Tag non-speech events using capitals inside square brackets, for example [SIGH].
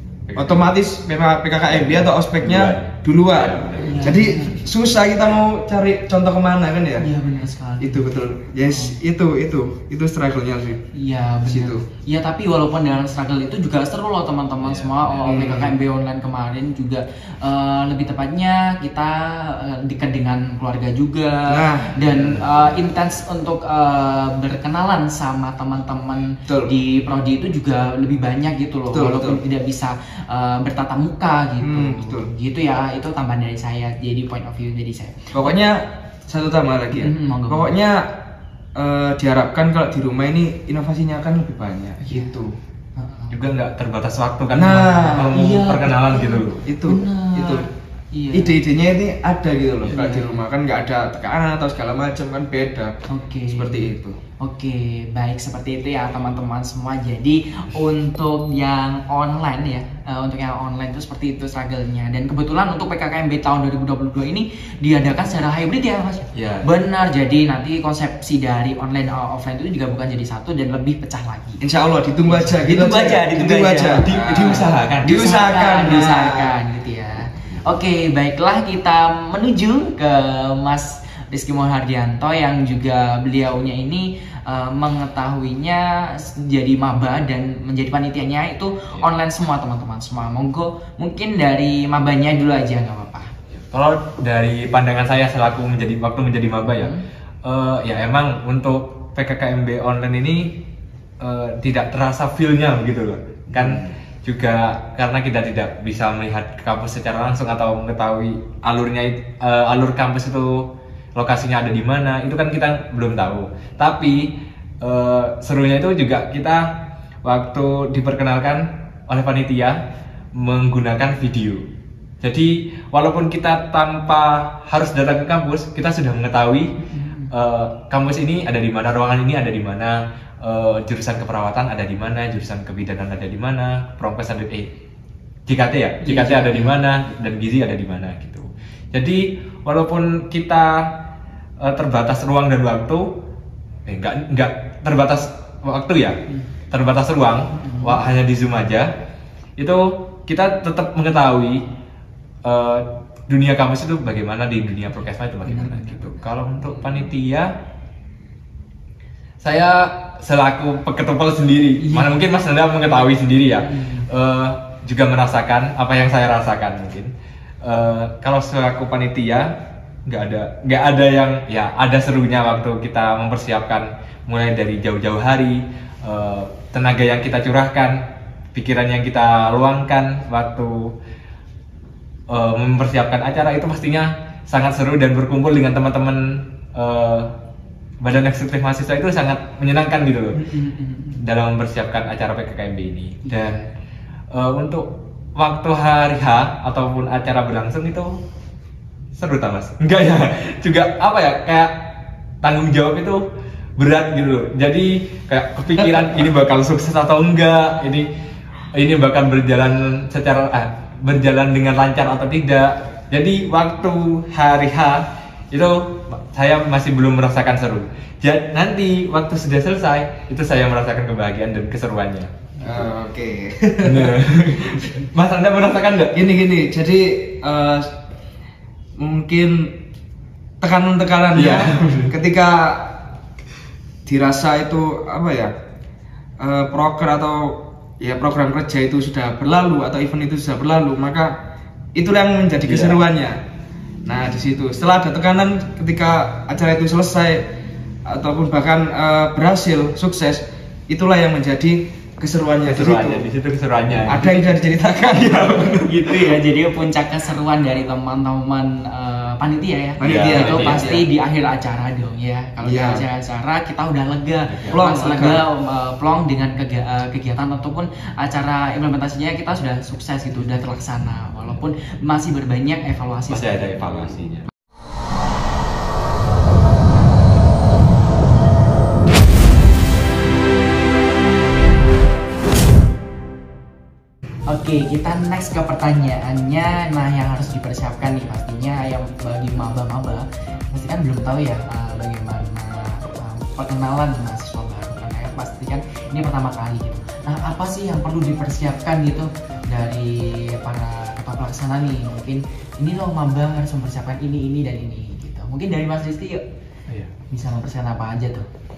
otomatis PKKMB atau ospeknya duluan. Iya. Jadi susah kita mau cari contoh ke mana kan ya? Iya benar sekali. Itu betul. Yes, itu itu itu struggle-nya sih. Iya benar. Iya tapi walaupun dengan struggle itu juga seru loh teman-teman Iya. semua. Oh, Hmm. PKKMB online kemarin juga eh, lebih tepatnya kita eh, dekat dengan keluarga juga Nah. dan eh, intens untuk eh, berkenalan sama teman-teman di prodi itu juga lebih banyak gitu loh. Betul, walaupun betul. tidak bisa eh, bertatap muka gitu. Hmm, betul. Gitu ya itu tambahan dari saya. Jadi point of view dari saya. Pokoknya satu tambah lagi ya. Hmm, monggo. Pokoknya eh, diharapkan kalau di rumah ini inovasinya akan lebih banyak Iya. gitu. Heeh. juga nggak terbatas waktu kan Nah, mau iya. perkenalan gitu loh Itu Benar. itu. Iya. Ide-idenya ini ada gitu loh. Iya. Kalau di rumah kan nggak ada tekanan atau segala macam kan beda. Oke. Seperti itu. Oke, baik seperti itu ya teman-teman semua. Jadi untuk yang online ya, eh, untuk yang online itu seperti itu struggle-nya. Dan kebetulan untuk PKKMB tahun 2022 ini diadakan secara hybrid ya Mas. Iya. Benar. Jadi nanti konsepsi dari online uh, offline itu juga bukan jadi satu dan lebih pecah lagi. Insya Allah ditunggu aja. gitu Ditunggu aja, ditunggu aja. Di- Nah, diusahakan. Diusahakan. nah. diusahakan gitu ya. Oke, baiklah kita menuju ke Mas Rizky Mohardianto yang juga beliaunya ini eh, mengetahuinya jadi maba dan menjadi panitianya itu Iya. online semua teman-teman semua. Monggo mungkin dari mabanya dulu aja nggak apa-apa. Kalau dari pandangan saya selaku menjadi waktu menjadi maba ya, Hmm. eh, ya emang untuk PKKMB online ini eh, tidak terasa feel-nya begitu loh. Kan juga karena kita tidak bisa melihat kampus secara langsung atau mengetahui alurnya eh, alur kampus itu lokasinya ada di mana, itu kan kita belum tahu. Tapi eh, serunya itu juga kita waktu diperkenalkan oleh panitia menggunakan video. Jadi walaupun kita tanpa harus datang ke kampus, kita sudah mengetahui eh, kampus ini ada di mana, ruangan ini ada di mana, eh, jurusan keperawatan ada di mana, jurusan kebidanan ada di mana, promkes ada eh JKT ya, JKT ada di mana dan gizi ada di mana gitu. Jadi walaupun kita eh, terbatas ruang dan waktu, eh, enggak enggak terbatas waktu ya, terbatas ruang, wa- hanya di zoom aja, itu kita tetap mengetahui eh, dunia kampus itu bagaimana di dunia prokesma itu bagaimana gitu. Kalau untuk panitia, saya selaku peketupel sendiri, Iya. mana mungkin Mas Nanda mengetahui sendiri ya, Hmm. eh, juga merasakan apa yang saya rasakan mungkin. Eh, kalau selaku panitia nggak ada nggak ada yang ya ada serunya waktu kita mempersiapkan mulai dari jauh-jauh hari eh, tenaga yang kita curahkan pikiran yang kita luangkan waktu eh, mempersiapkan acara itu pastinya sangat seru dan berkumpul dengan teman-teman eh, badan eksekutif mahasiswa itu sangat menyenangkan gitu loh dalam mempersiapkan acara PKKMB ini. Dan eh, untuk waktu hari H ataupun acara berlangsung itu seru tak mas? Enggak ya, juga apa ya kayak tanggung jawab itu berat gitu loh. Jadi kayak kepikiran [LAUGHS] ini bakal sukses atau enggak, ini ini bakal berjalan secara ah, berjalan dengan lancar atau tidak. Jadi waktu hari H itu saya masih belum merasakan seru. Jadi nanti waktu sudah selesai itu saya merasakan kebahagiaan dan keseruannya. Ah, Oke. Nah, [LAUGHS] Mas Anda merasakan nggak? gini gini jadi eh, mungkin tekanan-tekanan Iya. ya [LAUGHS] ketika dirasa itu apa ya eh, proker atau ya program kerja itu sudah berlalu atau event itu sudah berlalu maka itulah yang menjadi Iya. keseruannya nah di situ setelah ada tekanan ketika acara itu selesai ataupun bahkan eh, berhasil sukses itulah yang menjadi keseruannya, di Keseruannya situ. di situ keseruannya. ada yang bisa diceritakan gitu ya jadi puncak keseruan dari teman-teman eh, panitia ya Panitia, itu panitia. pasti di akhir acara dong ya kalau di Iya. akhir acara kita udah lega Plong, Pas lega. eh, plong dengan kegi- eh, kegiatan ataupun acara implementasinya kita sudah sukses gitu sudah terlaksana walaupun masih berbanyak evaluasi Masih ada evaluasinya. Oke, kita next ke pertanyaannya. Nah, yang harus dipersiapkan nih pastinya yang bagi maba-maba pasti kan belum tahu ya uh, bagaimana uh, perkenalan mahasiswa baru kan ya pasti kan ini pertama kali gitu. Nah, apa sih yang perlu dipersiapkan gitu dari para ketua pelaksana nih? Mungkin ini loh maba harus mempersiapkan ini, ini dan ini gitu. Mungkin dari Mas Risti yuk Iya. bisa mempersiapkan apa aja tuh?